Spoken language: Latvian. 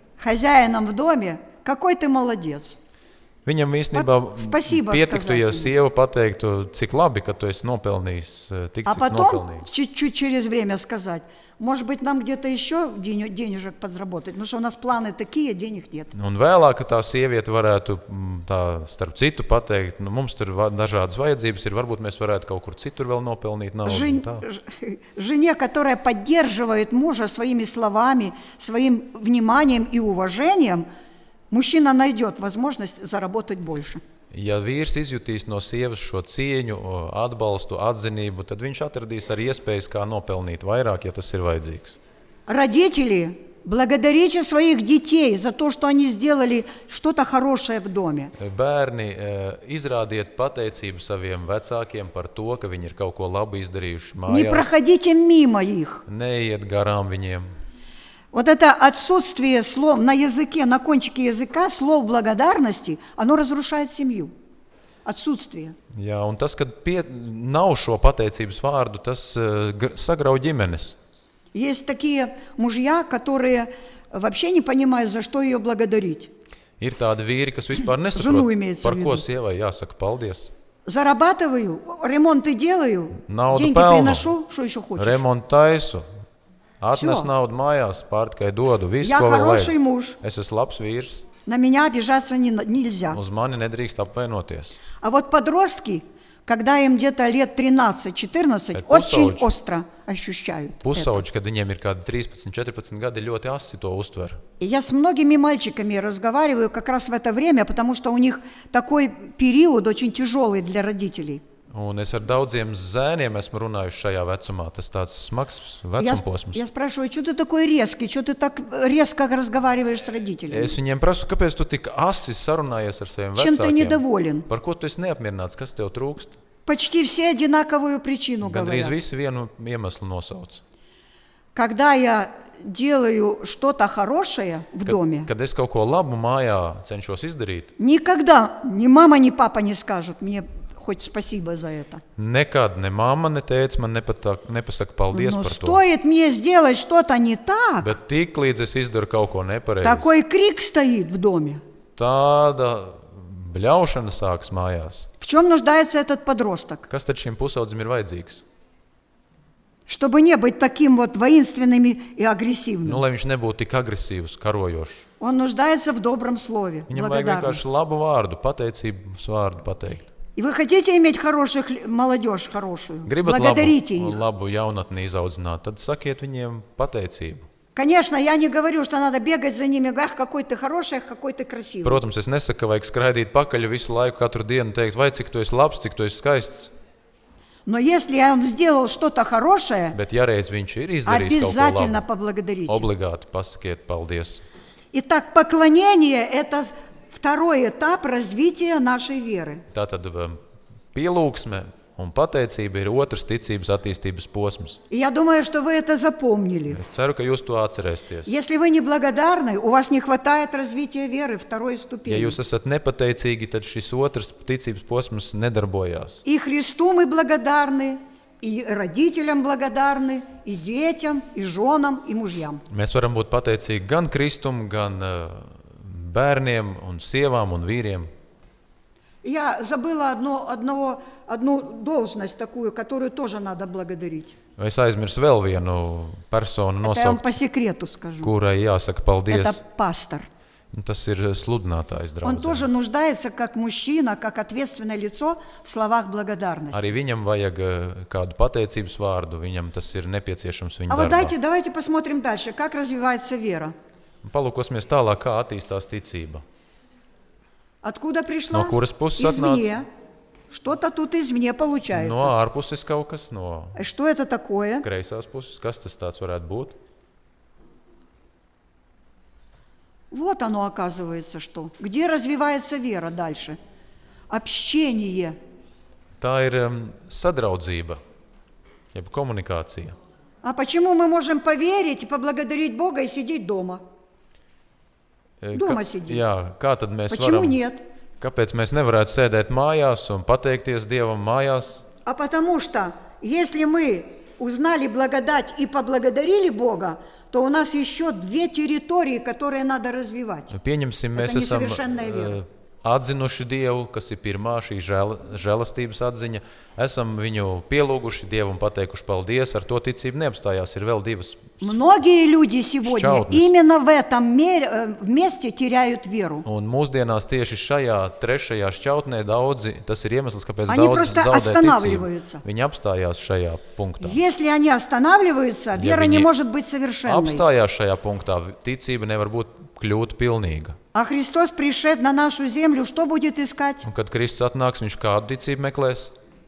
хозяином в доме, какой ты молодец. Viņam īstenībā spasībā pietiktu, сказать ja viņam. sieva pateiktu, cik labi, ka tu esi nopelnījis uh, tik А daudz. потом чуть-чуть через время сказать, может быть, нам где-то еще день- денежек подзаработать, потому что у нас планы такие, денег нет. Un vēlāk tā sieviete varētu, mm, tā, starp citu, pateikt, nu, mums tur va- dažādas vajadzības ir. Varbūt mēs varētu kaut kur citur vēl nopelnīt naudu. un Жен- tā. ж- Жене, которая поддерживает мужа своими словами, своим вниманием и уважением, мужчина найдет возможность заработать больше. Ja vīrs izjutīs no sievas šo cieņu, o, atbalstu, atzinību, tad viņš atradīs arī iespējas, kā nopelnīt vairāk, ja tas ir vajadzīgs. Родители Благодарите своих детей за то, что они сделали что-то хорошее в доме. Bērni, eh, izrādiet pateicību saviem vecākiem par to, ka viņi ir kaut ko labu izdarījuši Не mājās. проходите мимо их. Neiet garām viņiem. Вот это отсутствие слов на языке, на кончике языка, слов благодарности, оно разрушает семью. Отсутствие. Jā, un tas, ka pie, nav šo pateicības vārdu, tas eh, gr- sagrauj ģimenes. Есть такие мужья, которые вообще не понимают, за что ее благодарить. Ir tādi vīri, kas vispār Ženu nesaprot, imējas par ar ko vidu. sievai jāsaka paldies. Зарабатываю, ремонты делаю, Naudu деньги pelnu. приношу, что еще хочешь. Remontu taisu, atnes Всё. naudu mājās, pārtikai dodu, visu, Я ko vēl хороший vajag. муж, Es esmu labs vīrs, на меня обижаться не, на- нельзя. uz mani nedrīkst apvainoties. А вот подростки, когда им где-то лет 13-14, Это очень пусовочка. остро ощущают. это. Pusauģi, kad viņiem ir kādi 13, 14 gadi, ļoti asi to uztver. И я с многими мальчиками разговариваю как раз в это время, потому что у них такой период очень тяжелый для родителей. Un es ar daudziem zēniem esmu runājis šajā vecumā. Tas tāds smags Я, сп- vecumposms. я спрашиваю, что ты такой резкий, что ты так резко разговариваешь с родителями? Es viņiem prasu, kāpēc tu tik asi sarunājies ar saviem Чем ты vecākiem? недоволен? Par ko tu esi neapmierināts? Kas tev trūkst? Почти все одинаковую причину Gan arī говорят. visi vienu iemeslu nosauc. Когда я делаю что-то хорошее в Kad, доме, kad es kaut ko labu mājā cenšos izdarīt, никогда ни мама, ни папа не скажут мне хоть спасибо за это. Nekad ne mamma, ne tēvs man nepatak, nepasaka paldies Но par to. стоит мне сделать что-то не так, Bet tiklīdz es izdaru kaut ko nepareizi, такой крик стоит в доме. tāda bļaušana sākas mājās. В чем нуждается этот подросток? Kas tad šim pusaudzim ir vajadzīgs? Чтобы не быть таким вот воинственными и агрессивным. Nu, lai viņš nebūtu tik agresīvs, karojošs. Он нуждается в добром слове, Viņam vajag благодарности. vienkārši labu vārdu, pateicības vārdu pateikt. И вы хотите иметь хороших лю- молодежь хорошую? Gribat Благодарите labu, их. labu jaunatni izaudzināt, tad sakiet viņiem pateicību. Конечно, я не говорю, что надо бегать за ними, ах, какой ты хороший, ах, какой ты красивый. Protams, es nesaku, ka vajag skraidīt pakaļ visu laiku, katru dienu teikt, vai cik tu esi labs, cik tu esi skaists. Но если он сделал что-то хорошее, Bet ja reiz viņš ir izdarījis kaut ko обязательно labu, поблагодарите. Obligāti pasakiet, paldies. Итак, поклонение – это второй этап развития нашей веры. Tā tad um, pielūgsme un pateicība ir otrs ticības attīstības posms. И я думаю, что вы это запомнили. Es ceru, ka jūs to atcerēsieties. Если вы неблагодарны, у вас не хватает развития веры второй Ja ступени. jūs esat nepateicīgi, tad šis otrs ticības posms nedarbojās. И Христу мы благодарны, и родителям благодарны, и детям, и женам, и мужьям. Mēs varam būt pateicīgi gan Kristum, gan eh, bērniem, un sievām un vīriem. Я забыла одно, одного, одну должность такую, которую тоже надо благодарить. Es aizmirsu vēl vienu personu Это я вам nosaukt, по секрету скажу. kurai jāsaka Это paldies. пастор. Un Tas ir eh, sludinātājs Он draugs. тоже нуждается как мужчина, как ответственное лицо в словах благодарности. Arī viņam vajag eh, kādu pateicības vārdu, viņam tas ir nepieciešams. Viņa А вот darbā. дайте, давайте посмотрим дальше, как развивается вера. Un Palūkosimies tālāk, kā attīstās ticība. Откуда пришла? No kuras puses Извне. Что-то тут извне получается. No ārpuses kaut kas, no Э, Что это такое? kreisās puses, kas tas tāds varētu būt. Вот оно оказывается что. Где развивается вера дальше? Общение. Tā ir um, sadraudzība, jeb komunikācija. А почему мы можем поверить и поблагодарить Бога и сидеть дома? E, Domā ka- sēdīt. jā, kā tad mēs Почему varam? нет? Kāpēc mēs nevarētu sēdēt mājās un pateikties Dievam mājās? А потому что, если мы узнали благодать и поблагодарили Бога, то у нас еще две территории, которые надо развивать. Pieņemsim, mēs Это esam nesoveršenная viera. eh, atzinuši Dievu, kas ir pirmā šī žēl, žēlastības atziņa. Esam viņu pielūguši Dievu un pateikuši paldies. Ar to ticību neapstājās. Ir vēl divas. Многие люди сегодня Щаутность. именно в этом мер- э, месте теряют веру. Un mūsdienās tieši šajā trešajā šķautnē daudzi, tas ir iemesls, kāpēc Они daudzi просто zaudē останавливаются. ticību. Viņi apstājās šajā punktā. Если они останавливаются, вера не не- может быть совершенной. Apstājās šajā punktā, ticība nevar būt kļūt pilnīga. А Христос пришед на нашу землю, что будет искать? Un kad Kristus atnāks, viņš kādu ticību meklēs?